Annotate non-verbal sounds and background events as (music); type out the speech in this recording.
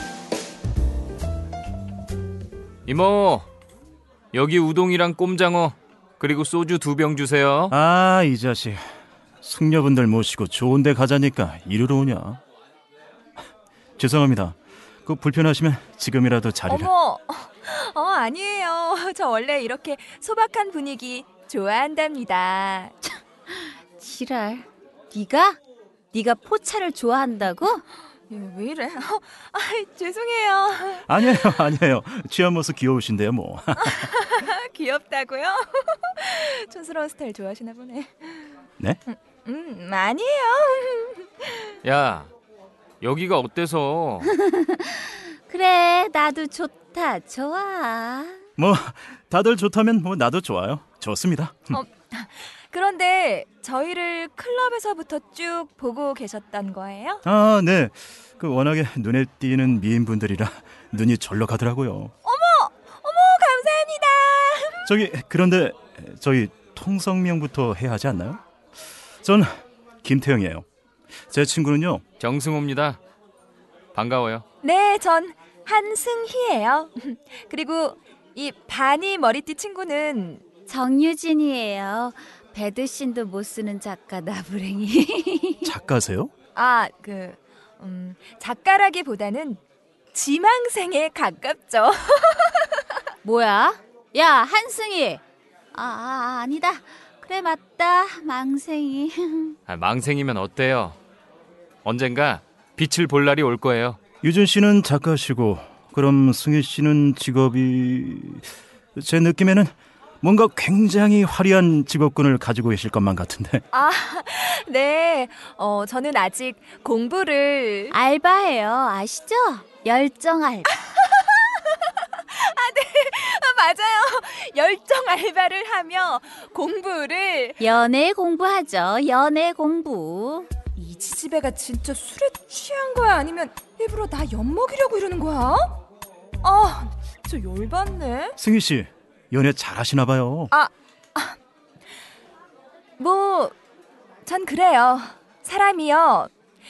이모, 여기 우동이랑 꼼장어, 그리고 소주 두 병 주세요. 아, 이 자식. 숙녀분들 모시고 좋은 데 가자니까 이리로 오냐. 죄송합니다. 그 불편하시면 지금이라도 자리를. 어머, (laughs) 어 아니에요. (laughs) 저 원래 이렇게 소박한 분위기 좋아한답니다. 지랄. 네가? 네가 포차를 좋아한다고? 예, 왜 이래? 어, (laughs) 아 죄송해요. (laughs) 아니에요, 아니에요. 취한 모습 귀여우신데요, 뭐. 귀엽다고요? (laughs) 촌스러운 스타일 좋아하시나 보네. 네? 음 아니에요. 야, 여기가 어때서? 그래, 나도 좋다. 좋아. 뭐 다들 좋다면 뭐 나도 좋아요. 좋습니다. (laughs) 그런데 저희를 클럽에서부터 쭉 보고 계셨단 거예요? 아, 네. 그 워낙에 눈에 띄는 미인분들이라 눈이 절로 가더라고요. 어머 감사합니다. 저기 그런데 저희 통성명부터 해야 하지 않나요? 전 김태영이에요. 제 친구는요. 정승호입니다. 반가워요. 네, 전 한승희예요. (laughs) 그리고 이 바니 머리띠 친구는 정유진이에요. 배드신도 못 쓰는 작가 나부랭이. (laughs) 작가세요? 아 그 음, 작가라기보다는 지망생에 가깝죠. (laughs) 뭐야? 야, 한승희. 아, 아, 아니다. 그래 맞다. 망생이. (laughs) 아, 망생이면 어때요? 언젠가 빛을 볼 날이 올 거예요. 유준 씨는 작가시고 그럼 승희 씨는 직업이 제 느낌에는 뭔가 굉장히 화려한 직업군을 가지고 계실 것만 같은데 네, 어 저는 아직 공부를 알바예요. 아시죠? 열정 알바. 아, 맞아요. (laughs) 열정 알바를 하며 공부를 연애 공부하죠. 연애 공부. 이 지지배가 진짜 술에 취한 거야 아니면 일부러 나 엿먹이려고 이러는 거야? 아, 저 열받네. 승희 씨 연애 잘하시나 봐요. 뭐, 전 그래요. 사람이요.